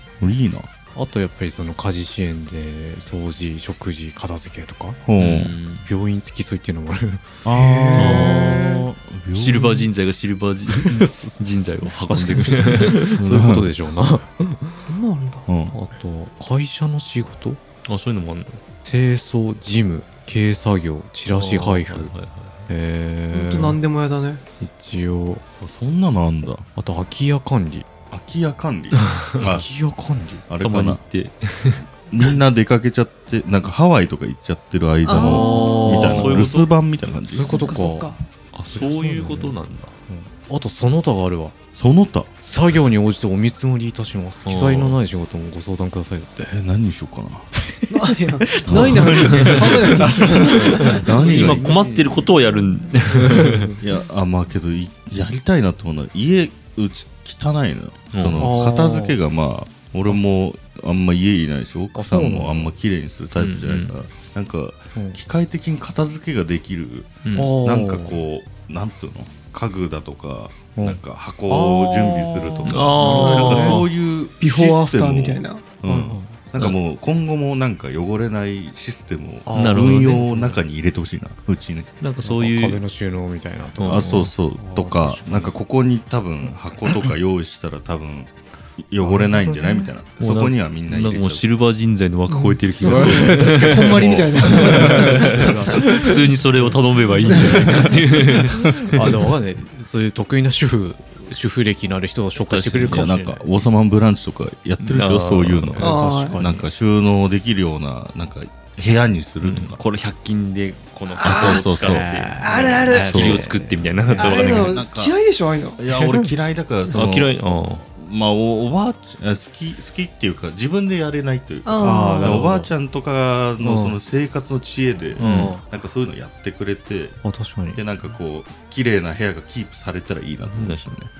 らいいなあとやっぱりその家事支援で掃除食事片付けとかほううん病院付き添いっていうのもあるあーシルバー人材がシルバー人人材を運んでくる。そういうことでしょうなあそんなのあるんだうんと会社の仕事あ、そういうのもあんの清掃事務軽作業チラシ配布はいはいはいえ本当ー何でもやだね一応あそんなのあんだあと空き家管理空き家 管理空あき家管理あれたかまに行なって。みんな出かけちゃってなんかハワイとか行っちゃってる間のあーみたいなそう留いうこと守番みたいな感じそういうことかそっかあ、そういうことなんだ。あとその他があるわその他作業に応じてお見積もりいたしますあー記載のない仕事もご相談くださいだってえー何にしようかなそ っかいや ないなら考えなくてい い何が今いい困ってることをやるんで。いやあまあけどいやりたいなと思うのは家うち汚いのよそのあー片付けがまあ俺もあんま家いないし奥さんそうなんもだあんま綺麗にするタイプじゃないから、なんか機械的に片付けができるうんなんかこうなんつうの家具だとかうんなんか箱を準備するとかあなんーかそういうビフォーアフターシみステムをたいなううんんなんかもう今後もなんか汚れないシステムをあーなるほどね運用を中に入れてほしいなうちねなんかそうい壁う。の収納みたいなとうんかあそうそうあーとか確かになんかここに多分箱とか用意したら多分汚れないんじゃないみたいなもそうこにはみんななん入かれもうちシゃうルバー人材の枠超えてる気が する。こんまりみたいな普通にそれを頼めばいいんじゃないかっていう。あでもわかんないそういう得意な主婦主婦歴のある人を紹介してくれるいかやもなしれんないか「王様ブランチ」とかやってるでしあょーそういうのあー確かになんか収納できるようななんか部屋にするとか、これ100均でこのあー箱を使って。そうそうそうあるある切りを作ってみたいな。あれなんかの嫌いでしょああいうのいや俺嫌いだからそあの嫌い。あーまあおおばあちゃんあ好き好きっていうか自分でやれないというかあーなるほどおばあちゃんとかうんのその生活の知恵で、うんなんかそういうのやってくれてあ確かにでなんかこう綺麗な部屋がキープされたらいいなと思いましたね